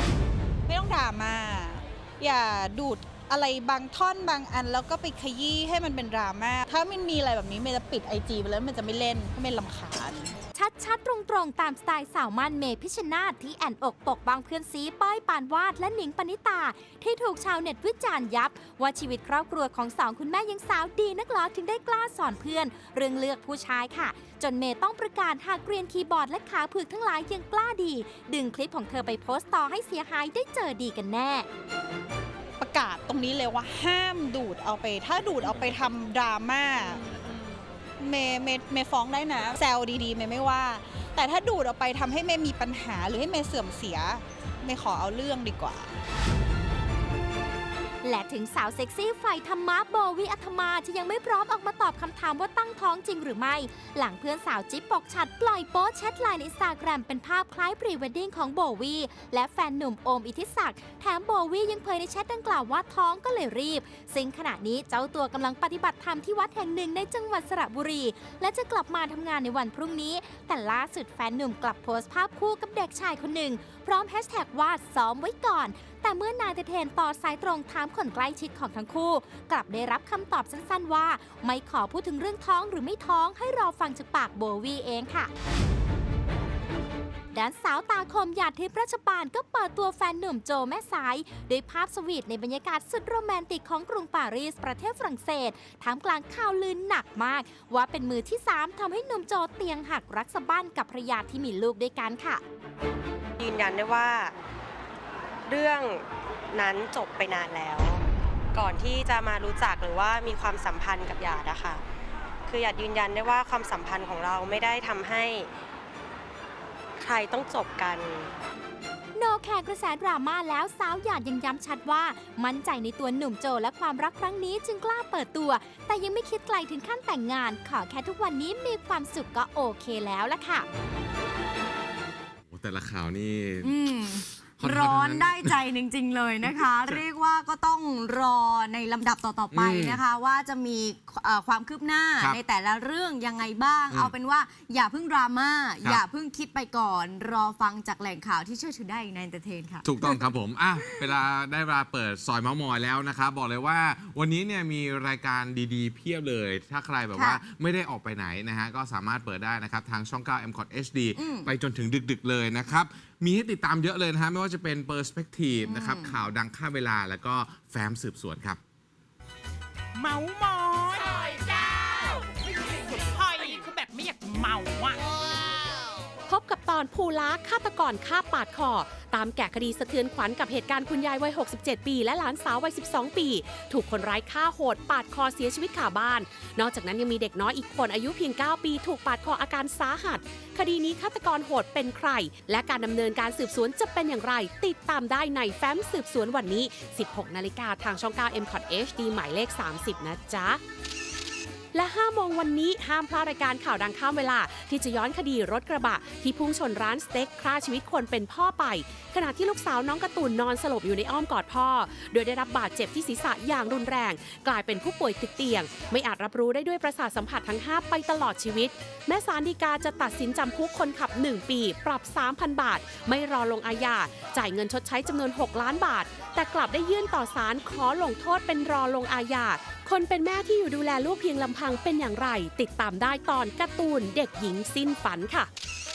ไม่ต้องด่ามา อย่าดูดอะไรบางท่อนบางอันแล้วก็ไปขยี้ให้มันเป็นดราม่าถ้ามันมีอะไรแบบนี้เมย์จะปิดไอจีไปแล้วมันจะไม่เล่นเพราะเมย์ลำคาญ ชัดๆ ตรงๆ ตามสไตล์สาวมันเมพิชนาธิ์ที่แอนอกปกบางเพื่อนซีป้อยปานวาดและหนิงปณิตา ที่ถูกชาวเน็ตวิจารณ์ยับ ว่าชีวิตครอบครัวของสองคุณแม่ยังสาวดีนักหรอถึงได้กล้าสอนเพื่อน เรื่องเลือกผู้ชายค่ะ จนเมย์ต้องประกาศหากเกรียนคีย์บอร์ดและขาผึกทั้งหลายยังกล้าดี ดึงคลิปของเธอไปโพสต์ต่อให้เสียหายได้เจอดีกันแน่ประกาศตรงนี้เลยว่าห้ามดูดเอาไป ถ้าดูดเอาไปทำดราม่า เมย์เมย์เมย์ฟ้องได้นะแซวดีๆเมย์ไม่ว่า แต่ถ้าดูดออกไปทำให้เมย์มีปัญหาหรือให้เมย์เสื่อมเสียเมย์ขอเอาเรื่องดีกว่า และถึงสาวเซ็กซี่ไฟธรรมะโบวิอัธมาที่ยังไม่พร้อมออกมาตอบคำถามว่าตั้งท้องจริงหรือไม่ หลังเพื่อนสาวจิ๊บปกชัด ปล่อยโป๊แชทไลน์ในอินสตาแกรมเป็นภาพคล้ายพรีเวดดิ้งของโบวีและแฟนหนุ่มโอมอิทธิศักดิ์แถมโบวียังเผยในแชทดังกล่าวว่าท้องก็เลยรีบ ซึ่งขณะนี้เจ้าตัวกำลังปฏิบัติธรรมที่วัดแห่งหนึ่งในจังหวัดสระบุรี และจะกลับมาทำงานในวันพรุ่งนี้ แต่ล่าสุดแฟนหนุ่มกลับโพสต์ภาพคู่กับเด็กชายคนหนึ่ง พร้อมแฮชแท็กว่าซ้อมไว้ก่อน แต่เมื่อนายเตเทนต่อสายตรงถามคนใกล้ชิดของทั้งคู่ กลับได้รับคำตอบสั้นๆว่า ไม่ขอพูดถึงเรื่องท้องหรือไม่ท้องให้รอฟังจากปากโบวีเองค่ะด้านสาวตาคมหยาดทิพย์ราชปานก็เปิดตัวแฟนหนุ่มโจแม่สายด้วยภาพสวีทในบรรยากาศสุดโรแมนติกของกรุงปารีสประเทศฝรั่งเศสท่ามกลางข่าวลือหนักมาก ว่าเป็นมือที่ 3ทำให้หนุ่มโจเตียงหักรักสะบั้นกับภรรยาที่มีลูกด้วยกันค่ะ ยืนยันได้ว่า เรื่องนั้นจบไปนานแล้ว ก่อนที่จะมารู้จักหรือว่ามีความสัมพันธ์กับหยาดอะค่ะคือหยาดยืนยันได้ว่าความสัมพันธ์ของเราไม่ได้ทำให้ใครต้องจบกันโนแคร์กระแสดราม่าแล้วสาวหยาดยังย้ำชัดว่า มั่นใจในตัวหนุ่มโจและความรักครั้งนี้จึงกล้าเปิดตัว แต่ยังไม่คิดไกลถึงขั้นแต่งงาน ขอแค่ทุกวันนี้มีความสุขก็โอเคแล้วละค่ะโอ้แต่ละข่าวนี่ อืมค่อนข้าง ร้อนทั้งนั้นได้ใจจริง ๆ เลยนะคะ เรียกว่าก็ต้องรอในลำดับต่อๆไปอืมนะคะ ว่าจะมีเอ่อความคืบหน้าครับในแต่ละเรื่องยังไงบ้างอืมเอาเป็นว่าอย่าเพิ่งดราม่าครับอย่าเพิ่งคิดไปก่อน รอฟังจากแหล่งข่าวที่เชื่อถือได้ในเอนเตอร์เทนค่ะ ถูกต้องครับผมอะเวลาได้เวลาเปิดซอยเมาส์มอยแล้วนะครับบอกเลยว่าวันนี้เนี่ยมีรายการดีๆ เพียบเลย ถ้าใครแบบว่าค่ะไม่ได้ออกไปไหนนะฮะก็สามารถเปิดได้นะครับทางช่อง9 m c o t HD อืมไปจนถึงดึก ๆ เลยนะครับมีให้ติดตามเยอะเลยนะฮะไม่ว่าจะเป็น Perspective นะครับข่าวดังข้ามเวลาแล้วก็แฟ้มสืบสวนครับ เมามอยหอยเจ้าหอยคือแบบไม่อยากเมาอะพบ กับตอนภูล้าฆาตกรฆ่าปาดคอ ตามแกะคดีสะเทือนขวัญกับเหตุการณ์คุณยายวัย 67 ปี และหลานสาววัย 12 ปี ถูกคนร้ายฆ่าโหด ปาดคอเสียชีวิตขาบ้าน นอกจากนั้นยังมีเด็กน้อยอีกคนอายุเพียง 9 ปี ถูกปาดคออาการสาหัส คดีนี้ฆาตกรโหดเป็นใคร และการดำเนินการสืบสวนจะเป็นอย่างไร ติดตามได้ในแฟ้มสืบสวนวันนี้ 16 นาฬิกาทางช่อง9 m c o t HD หมายเลข 30 นะจ๊ะ และ5โมงวันนี้ห้ามพลาดรายการข่าวดังข้ามเวลา ที่จะย้อนคดีรถกระบะ ที่พุ่งชนร้านสเต็กฆ่าชีวิตคนเป็นพ่อไป ขณะที่ลูกสาวน้องการ์ตูนนอนสลบอยู่ในอ้อมกอดพ่อ โดยได้รับบาดเจ็บที่ศีรษะอย่างรุนแรง กลายเป็นผู้ป่วยติดเตียง ไม่อาจรับรู้ได้ด้วยประสาทสัมผัสทั้ง 5 ไปตลอดชีวิต แม่สารดีกาจะตัดสินจำคุกคนขับ 1 ปี ปรับ 3,000 บาท ไม่รอลงอาญาจ่ายเงินชดใช้จำนวน 6 ล้านบาท แต่กลับได้ยื่นต่อศาลขอลงโทษเป็นรอลงอาญา คนเป็นแม่ที่อยู่ดูแลลูกเพียงลำพังเป็นอย่างไร ติดตามได้ตอนการ์ตูนเด็กหญิงสิ้นฝันค่ะ